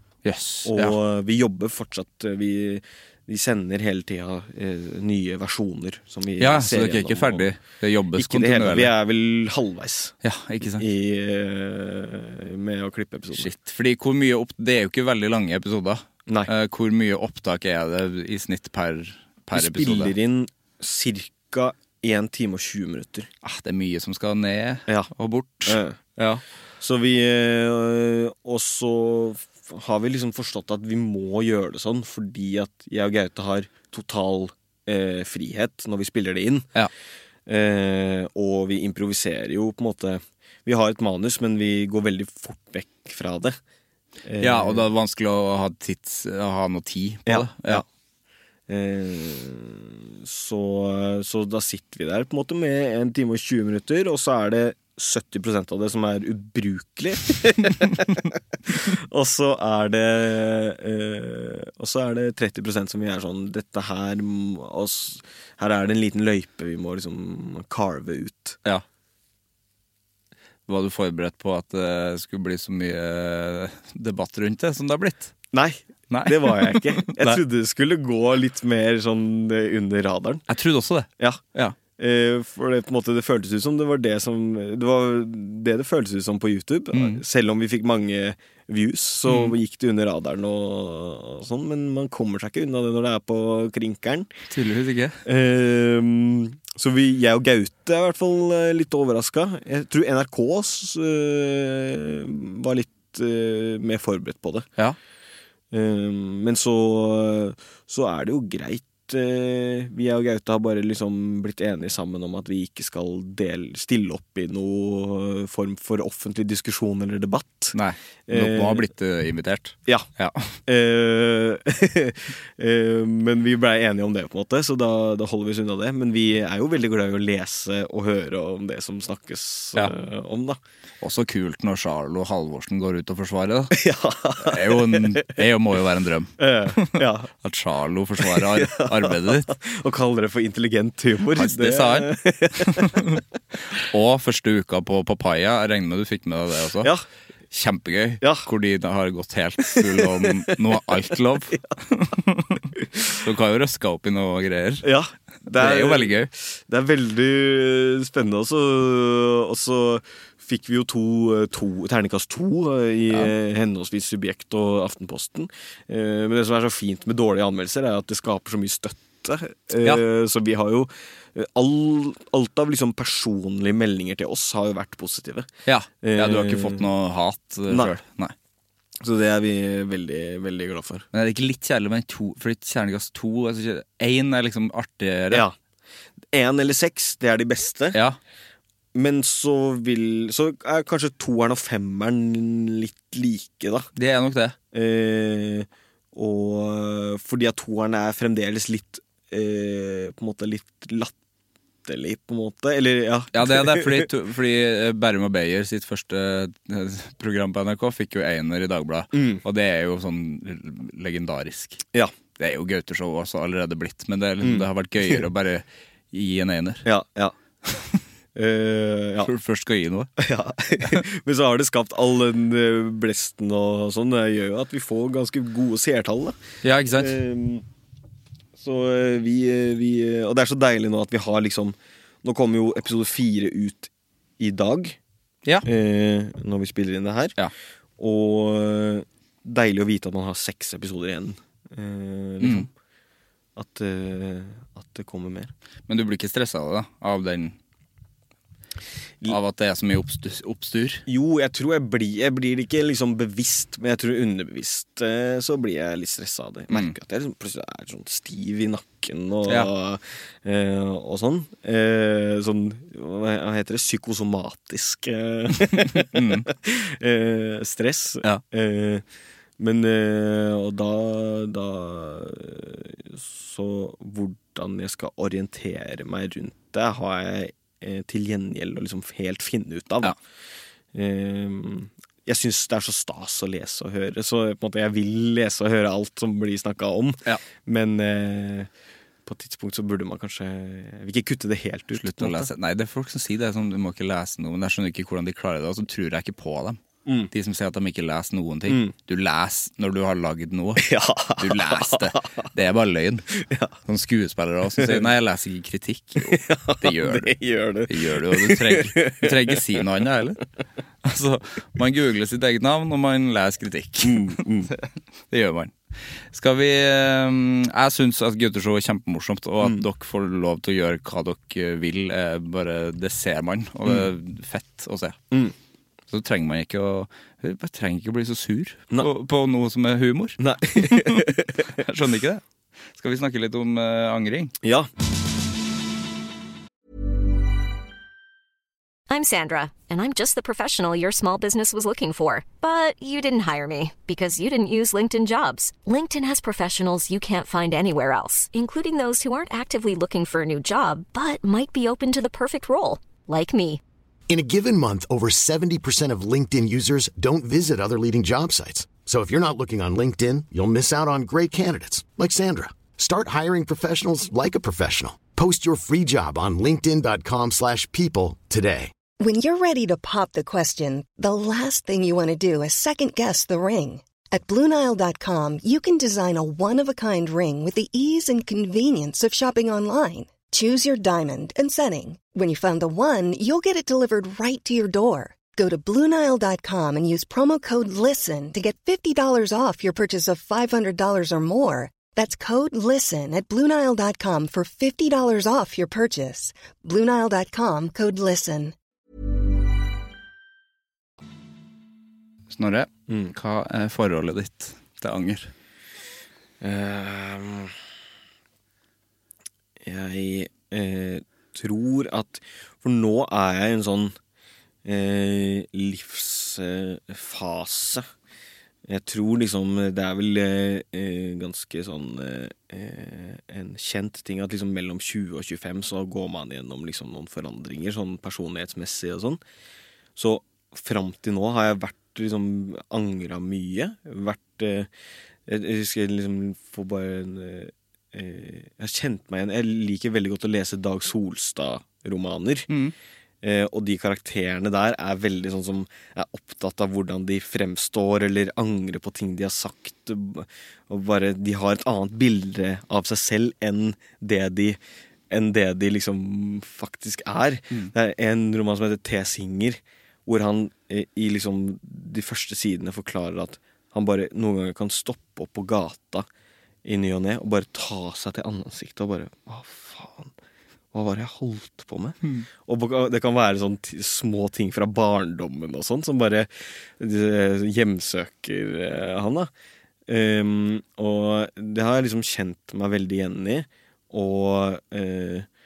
Yes, Og ja. vi jobber fortsatt Vi, vi sender hele tida eh, nye versjoner som vi ja, så ser dere er ikke ferdig? Det jobbes Ikke det hele. Vi er vel halvveis Ja, ikke sant? i, eh, med å klippe episoder. Shit. Fordi hvor mye opp... Det er jo ikke veldig lange episoder. Nei. Eh, hvor mye opptak er det i snitt per, per Vi episode? spiller inn ca. 1 time og 20 minutter. Ah, det er mye som skal ned Ja. og bort. Eh, Ja. Så vi Og så har vi liksom forstått at vi må gjøre det sånn fordi at jeg og Gaute har total eh, frihet når vi spiller det inn. Ja. Eh, og vi improviserer jo på en måte Vi har et manus, men vi går veldig fort vekk fra det. Eh, ja, og det er vanskelig å ha, tids, å ha noe tid på Ja, det. ja. Eh, så, så da sitter vi der på en måte med en time og 20 minutter, og så er det 70% av det som er ubrukelig. og så er det øh, Og så er det 30% som vi er sånn Dette her oss, Her er det en liten løype vi må liksom carve ut. Ja. Var du forberedt på at det skulle bli så mye debatt rundt det som det har blitt? Nei, Nei. det var jeg ikke. Jeg trodde det skulle gå litt mer sånn eh, under radaren. Jeg trodde også det. Ja. Ja. Eh, For det, på en måte, det føltes ut som det var det som Det var det det føltes ut som på YouTube. Mm. Selv om vi fikk mange views, så gikk det under radaren og, og sånn. Men man kommer seg ikke unna det når det er på krinkeren. Tydeligvis ikke. Eh, så vi, jeg og Gaute er i hvert fall eh, litt overraska. Jeg tror NRK eh, var litt eh, mer forberedt på det. Ja. Eh, men så, så er det jo greit. Eh, Vi og Gaute har bare liksom blitt enige sammen om at vi ikke skal del, stille opp i noe form for offentlig diskusjon eller debatt. Nei. Noen har ha blitt eh, invitert. Ja. Ja. Eh, men vi blei enige om det, på en måte så da, da holder vi oss unna det. Men vi er jo veldig glad i å lese og høre om det som snakkes Ja. om, da. Også kult når Charlo Halvorsen går ut og forsvarer da. ja. Det, er jo en, det må jo være en drøm. Ja. At Charlo forsvarer ar arbeidet ditt. Og kaller det for intelligent humor. Hans, det sa han. Og første uka på Papaya, jeg regner med du fikk med deg det også. Ja. Kjempegøy. Ja. Hvor de har gått helt full Nå noe alt-lov. Så du kan jo røske opp i noe greier. ja. Det er jo veldig gøy. Det er veldig spennende også. Og så fikk vi jo to, to terningkast to eh, i ja. henholdsvis Subjekt og Aftenposten. Eh, Men det som er så fint med dårlige anmeldelser, er at det skaper så mye støtte. Eh, Ja. Så vi har jo eh, all, Alt av liksom personlige meldinger til oss har jo vært positive. Ja. ja, du har ikke fått noe hat Nei. sjøl? Nei. Så det er vi veldig, veldig glad for. Men er det ikke litt kjedelig med to? Fordi terningkast to altså, Én er liksom artigere. Ja. Én eller seks, det er de beste. Ja. Men så vil Så er kanskje toeren og femmeren litt like, da. Det er nok det. Eh, og fordi at toeren er fremdeles litt eh, På en måte litt latterlig, på en måte. Eller, ja. Ja, det er det, fordi, to- fordi eh, Bærum og Beyer sitt første eh, program på NRK fikk jo einer i Dagbladet. Mm. Og det er jo sånn legendarisk. ja. Det er jo Gauteshow også allerede blitt, men det, er liksom, Mm. det har vært gøyere å bare gi en einer. Ja. ja. Uh, ja. Du først skal gi noe. ja. Men så har det skapt all den blesten og sånn. Det gjør jo at vi får ganske gode seertall. da. Ja, ikke sant? Ehm, så eh, vi, eh, vi Og det er så deilig nå at vi har liksom Nå kommer jo episode fire ut i dag. Ja. eh, når vi spiller inn det her. Ja. Og eh, deilig å vite at man har seks episoder igjen. Eh, liksom. At, eh, at det kommer mer. Men du blir ikke stressa av det? Av den Av at det er så mye oppstyr? oppstyr? Jo, jeg tror jeg blir Jeg blir ikke liksom bevisst, men jeg tror underbevisst eh, så blir jeg litt stressa av det. Jeg merker at jeg liksom plutselig er sånn stiv i nakken og, Ja. og, og sånn. Eh, sånn Hva heter det? Psykosomatisk eh, eh, stress. Ja. Eh, men eh, Og da, da eh, Så hvordan jeg skal orientere meg rundt det, har jeg eh, til gjengjeld å liksom helt finne ut av. Ja. Eh, jeg syns det er så stas å lese og høre, så på en måte jeg vil lese og høre alt som blir snakka om. Ja. Men eh, på et tidspunkt så burde man kanskje Jeg vil ikke kutte det helt ut. Slutt å lese. Nei, det er folk som sier det. Sånn, du må ikke lese noe. Men jeg skjønner ikke hvordan de klarer det, og så tror jeg ikke på dem. Mm. De som sier at de ikke leser noen ting. Du leser når du har lagd noe. Ja. Du leser det. Det er bare løgn. Sånn skuespillere også, som sier 'nei, jeg leser ikke kritikk'. Jo, det gjør du. Det gjør du. Det gjør du, og du trenger, ikke si noe annet heller. Altså, man googler sitt eget navn, og man leser kritikk. Mm, Det gjør man. Skal vi eh, Jeg syns at Gutteshow er kjempemorsomt, og Mm. at dere får lov til å gjøre hva dere vil. er Bare, det ser man, og det er fett å se. Mm. Så trenger man ikke å Man trenger ikke å bli så sur på, på noe som er humor. Nei. Jeg skjønner ikke det. Skal vi snakke litt om eh, angring? ja. I'm Sandra, and I'm just the professional your small business was looking for. But you didn't hire me because you didn't use LinkedIn jobs. LinkedIn has professionals you can't find anywhere else, including those who aren't actively looking for a new job but might be open to the perfect role, like me. In a given month, over 70% of LinkedIn users don't visit other leading job sites. So if you're not looking on LinkedIn, you'll miss out on great candidates like Sandra. Start hiring professionals like a professional. Post your free job on linkedin.com/people today. When you're ready to pop the question, the last thing you want to do is second guess the ring. At Bluenile.com, you can design a one of a kind ring with the ease and convenience of shopping online. Choose your diamond and setting. When you find the one, you'll get it delivered right to your door. Go to Bluenile.com and use promo code LISTEN to get $50 off your purchase of $500 or more. That's code LISTEN at Bluenile.com for $50 off your purchase. Bluenile.com code LISTEN. Snorre, Mm. hva er forholdet ditt til anger? Ehm, jeg eh, tror at For nå er jeg i en sånn eh, livsfase. jeg tror liksom det er vel eh, eh, ganske sånn eh, eh, en kjent ting at liksom mellom 20 og 25 så går man gjennom liksom noen forandringer, sånn personlighetsmessig og sånn. Så fram til nå har jeg vært liksom angra mye. Vært Jeg skal liksom få bare en eh, Jeg har kjent meg igjen Jeg liker veldig godt å lese Dag Solstad-romaner. Eh, og de karakterene der er veldig sånn som er opptatt av hvordan de fremstår, eller angrer på ting de har sagt. Og bare De har et annet bilde av seg selv enn det de enn det de liksom faktisk er. Det er en roman som heter T. Singer, hvor han eh, i liksom de første sidene forklarer at han bare noen ganger kan stoppe opp på gata i ny og ne og bare ta seg til ansiktet og bare Hva faen? Hva var det jeg holdt på med? Og det kan være sånn små ting fra barndommen og sånn, som bare eh, hjemsøker eh, han, da. Um, og det har jeg liksom kjent meg veldig igjen i, og uh,